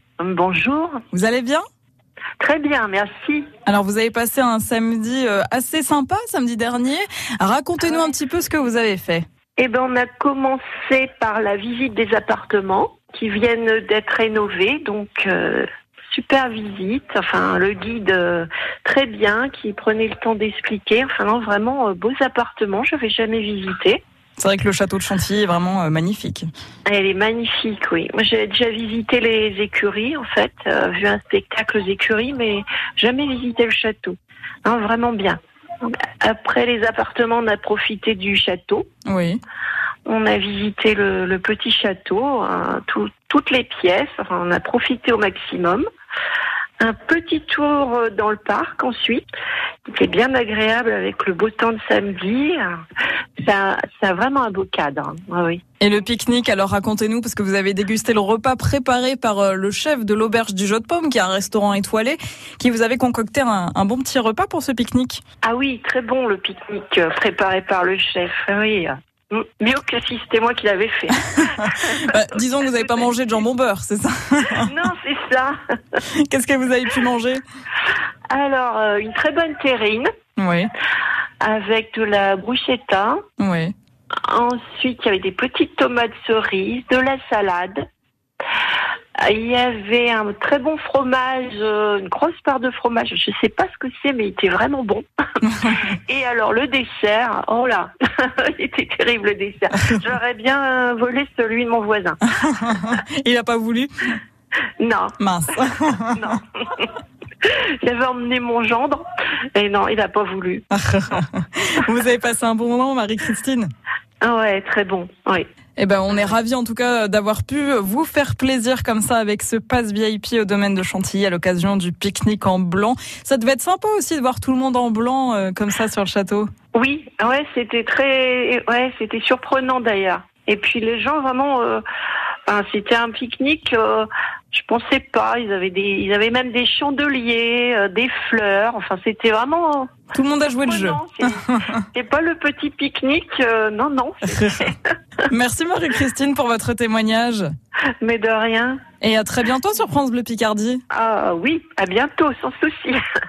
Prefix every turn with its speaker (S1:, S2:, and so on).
S1: Bonjour.
S2: Vous allez bien
S1: Très bien, merci.
S2: Alors vous avez passé un samedi euh, assez sympa samedi dernier. Racontez-nous un petit peu ce que vous avez fait.
S1: Eh ben, on a commencé par la visite des appartements qui viennent d'être rénovés, donc euh, super visite. Enfin, le guide euh, très bien qui prenait le temps d'expliquer. Enfin, non, vraiment euh, beaux appartements. Je n'avais jamais visité.
S2: C'est vrai que le château de Chantilly est vraiment euh, magnifique.
S1: Elle est magnifique, oui. Moi, j'ai déjà visité les écuries, en fait, euh, vu un spectacle aux écuries, mais jamais visité le château. Non, vraiment bien. Après les appartements, on a profité du château.
S2: Oui.
S1: On a visité le, le petit château, hein, tout, toutes les pièces. Enfin, on a profité au maximum. Un petit tour euh, dans le parc ensuite, qui était bien agréable avec le beau temps de samedi. Ça, ça a vraiment un beau cadre. Ah oui.
S2: Et le pique-nique, alors racontez-nous, parce que vous avez dégusté le repas préparé par euh, le chef de l'auberge du Jeu de Pomme, qui est un restaurant étoilé, qui vous avait concocté un, un bon petit repas pour ce pique-nique.
S1: Ah oui, très bon le pique-nique euh, préparé par le chef. Ah Oui. Mieux que si c'était moi qui l'avais fait.
S2: Bah, disons que vous n'avez pas mangé de jambon beurre, c'est ça
S1: non, c'est ça.
S2: Qu'est-ce que vous avez pu manger
S1: Alors, euh, une très bonne terrine
S2: Oui,
S1: avec de la bruschetta.
S2: oui.
S1: Ensuite, il y avait des petites tomates cerises, de la salade. Euh, Il y avait un très bon fromage, euh, une grosse part de fromage. Je ne sais pas ce que c'est, mais il était vraiment bon. Et alors le dessert, oh là, il était terrible le dessert. J'aurais bien euh, volé celui de mon voisin.
S2: Il n'a pas voulu
S1: Non,
S2: Mince.
S1: non. J'avais emmené mon gendre et non, il n'a pas voulu.
S2: vous avez passé un bon moment, Marie-Christine
S1: Ah ouais, très bon. Oui.
S2: Eh ben, on est ravis en tout cas d'avoir pu vous faire plaisir comme ça avec ce pass VIP au domaine de Chantilly à l'occasion du pique-nique en blanc. Ça devait être sympa aussi de voir tout le monde en blanc euh, comme ça sur le château.
S1: Oui, ouais, c'était très, ouais, c'était surprenant d'ailleurs. Et puis les gens vraiment, euh, ben, c'était un pique-nique. euh, je pensais pas. Ils avaient des, ils avaient même des chandeliers, euh, des fleurs. Enfin, c'était vraiment.
S2: Tout le monde a joué le jeu.
S1: surprenant. C'est- C'est pas le petit pique-nique. euh, non, non.
S2: Merci Marie-Christine pour votre témoignage.
S1: Mais de rien.
S2: Et à très bientôt sur France Bleu Picardie.
S1: Ah oui, à bientôt, sans souci.